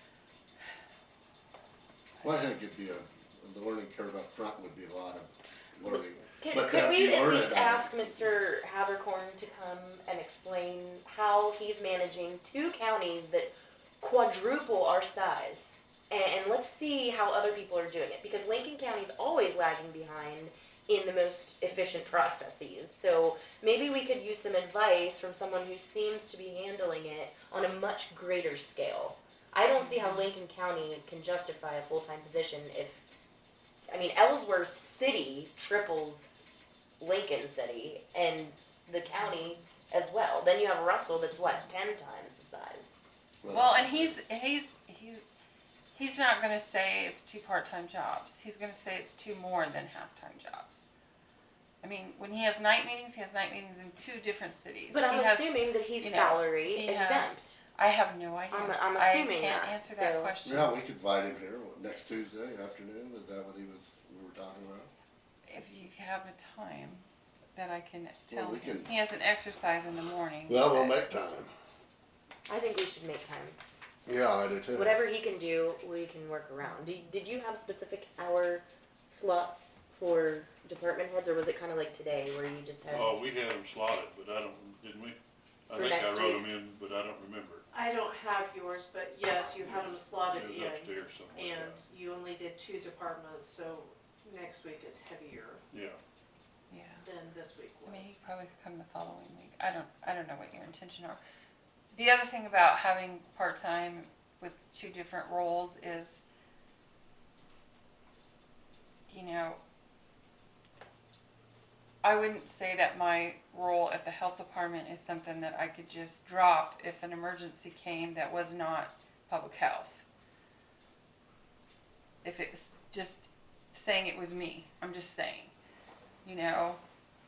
Well, I think it'd be a, the learning curve up front would be a lot of learning. Could, But could that we you at learn least it, I mean. ask Mr. Habercorn to come and explain how he's managing two counties that quadruple our size? And, and let's see how other people are doing it, because Lincoln County's always lagging behind in the most efficient processes. So maybe we could use some advice from someone who seems to be handling it on a much greater scale. I don't see how Lincoln County can justify a full-time position if I mean, Ellsworth City triples Lincoln City and the county as well. Then you have Russell that's what, 10 times the size. Well, and he's, he's, he's, he's not gonna say it's two part-time jobs, he's gonna say it's two more than half-time jobs. I mean, when he has night meetings, he has night meetings in two different cities. But I'm He has- assuming that he's you know, salary he exempt. has- I have no idea. I'm- I'm I assuming can't that, answer that so- question. Yeah, we could invite him here what, next Tuesday afternoon, is that what he was, we were talking about? If you have a time that I can Well, tell we him, can- he has an exercise in the morning. Well, we'll but- make time. I think we should make time. Yeah, I do too. Whatever he can do, we can work around. Did, did you have specific hour slots for department heads, or was it kind of like today where you just had. Oh, we had them slotted, but I don't, didn't we? I For think I next wrote week. them in, but I don't remember. I don't have yours, but yes, you had them slotted It was in, Upstairs somewhere. and you only did two departments, so next week is heavier Yeah, Yeah, than this week I mean, was. he probably could come the following week, I don't, I don't know what your intention are. The other thing about having part-time with two different roles is, you know, I wouldn't say that my role at the health department is something that I could just drop if an emergency came that was not public health. If it was just saying it was me, I'm just saying, you know,